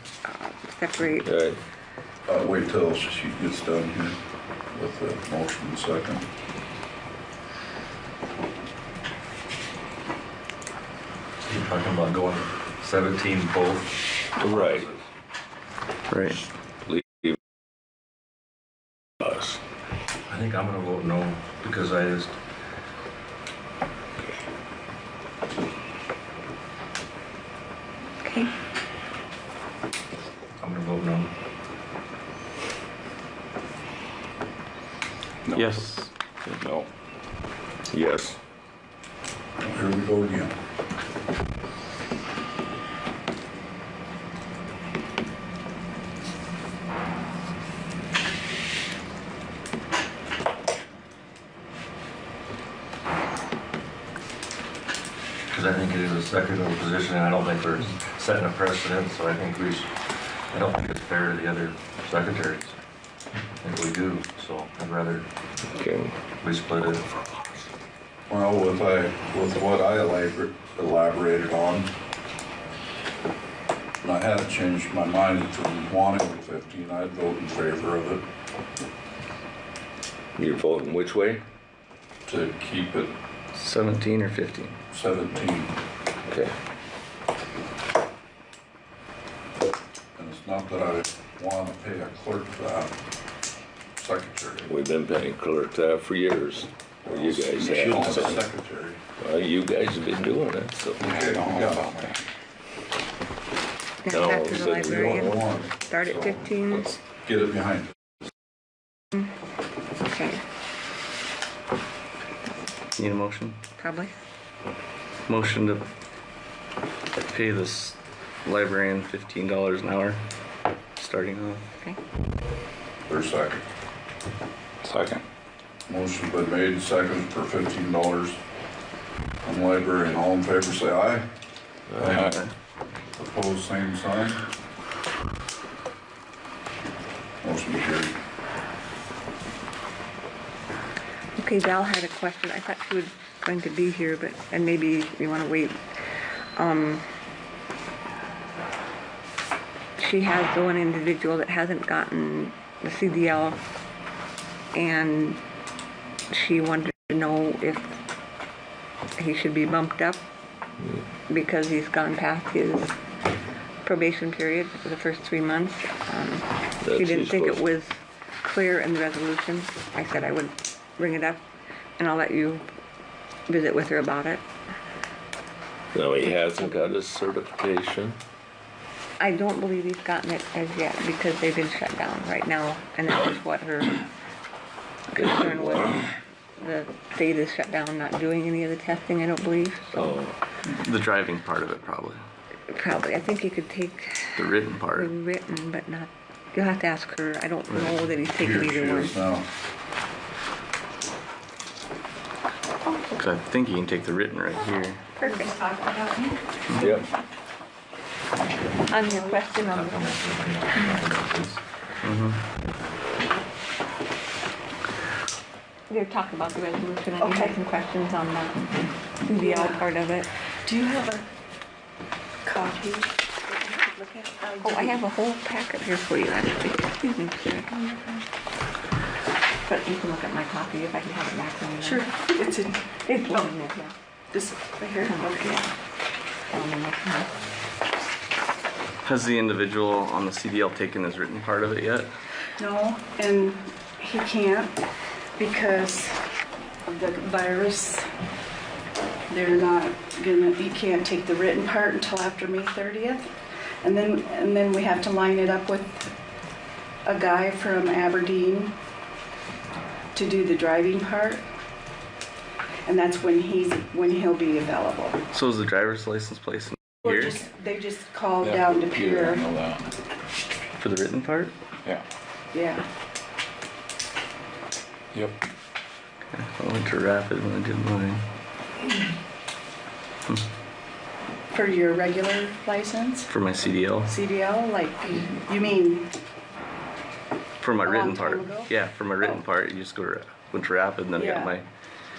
separate. All right. uh, wait till she gets done here with the motion and second. You're talking about going 17 both. Right. Right. Us. I think I'm gonna vote no because I just, Okay, I'm gonna vote no. No. Yes. No. Yes. Here we go again. Because I think it is a secondary position and I don't think we're setting a precedent, so I think we should, I don't think it's fair to the other secretaries. I think we do, so I'd rather Okay. we split it. Well, with I, with what I elabor- elaborated on, and I had changed my mind from wanting the fifteen, I'd vote in favor of it You're voting which way? to keep it 17 or 15? seventeen. Okay. And it's not that I wanna pay a clerk that, secretary. We've been paying clerk that for years. Well, You guys She'll have have. a so- secretary. Well, you guys have been doing it, so. Okay, we got it. now back to so the we We don't librarian. want it. Start at So, 15. Let's get it behind us. Okay, Need a motion? probably. Motion to pay this librarian $15 an hour, starting off. Okay, There's second. Second. Motion been made, second for fifteen dollars on library, and all in favor, say aye. Aye. Opposed, same sign. Motion carried. Okay. Val had a question. I thought she was going to be here, but, and maybe you want to wait. Um, She has the one individual that hasn't gotten the CDL, and she wanted to know if he should be bumped up because he's gone past his probation period for the first three months. Um, That's She didn't his think it first- was clear in the resolution. I said I would bring it up, and I'll let you visit with her about it. No, he hasn't got his certification. I don't believe he's gotten it as yet because they've been shut down right now, and that was what her concern was. The state is shut down, not doing any of the testing, I don't believe. Oh, The driving part of it, probably. Probably, I think he could take The written the part. written, but not, you'll have to ask her. I don't know that he's taken Here she either one. is now. Because I think you can take the written right here. Perfect. talking about me. yep. On your question on the Mm-hmm. They're talking about the resolution, and you had Okay. some questions on the CDL part of it. Do you have a copy? that you could look at? Oh, I have a whole packet here for you, actually. Excuse me, sir. But you can look at my copy if I can have it back when you're Sure, done. it's in, It's long enough, yeah. this, right here, okay. Um, and that's fine. Has the individual on the CDL taken his written part of it yet? No, and he can't because of the virus. They're not gonna, he can't take the written part until after May 30th. And then, and then we have to line it up with a guy from Aberdeen to do the driving part. And that's when he's, when he'll be available. So is the driver's license placed in We're here just, they just called down to Pier, for the written part? Yeah, yeah. yep. I went to Rapid when I did mine. For your regular license, For my CDL. CDL, like, you mean For my A written long time part. ago? Oh. Yeah, for my written part, you just go to, Ra- went to Rapid and then I Yeah. got my,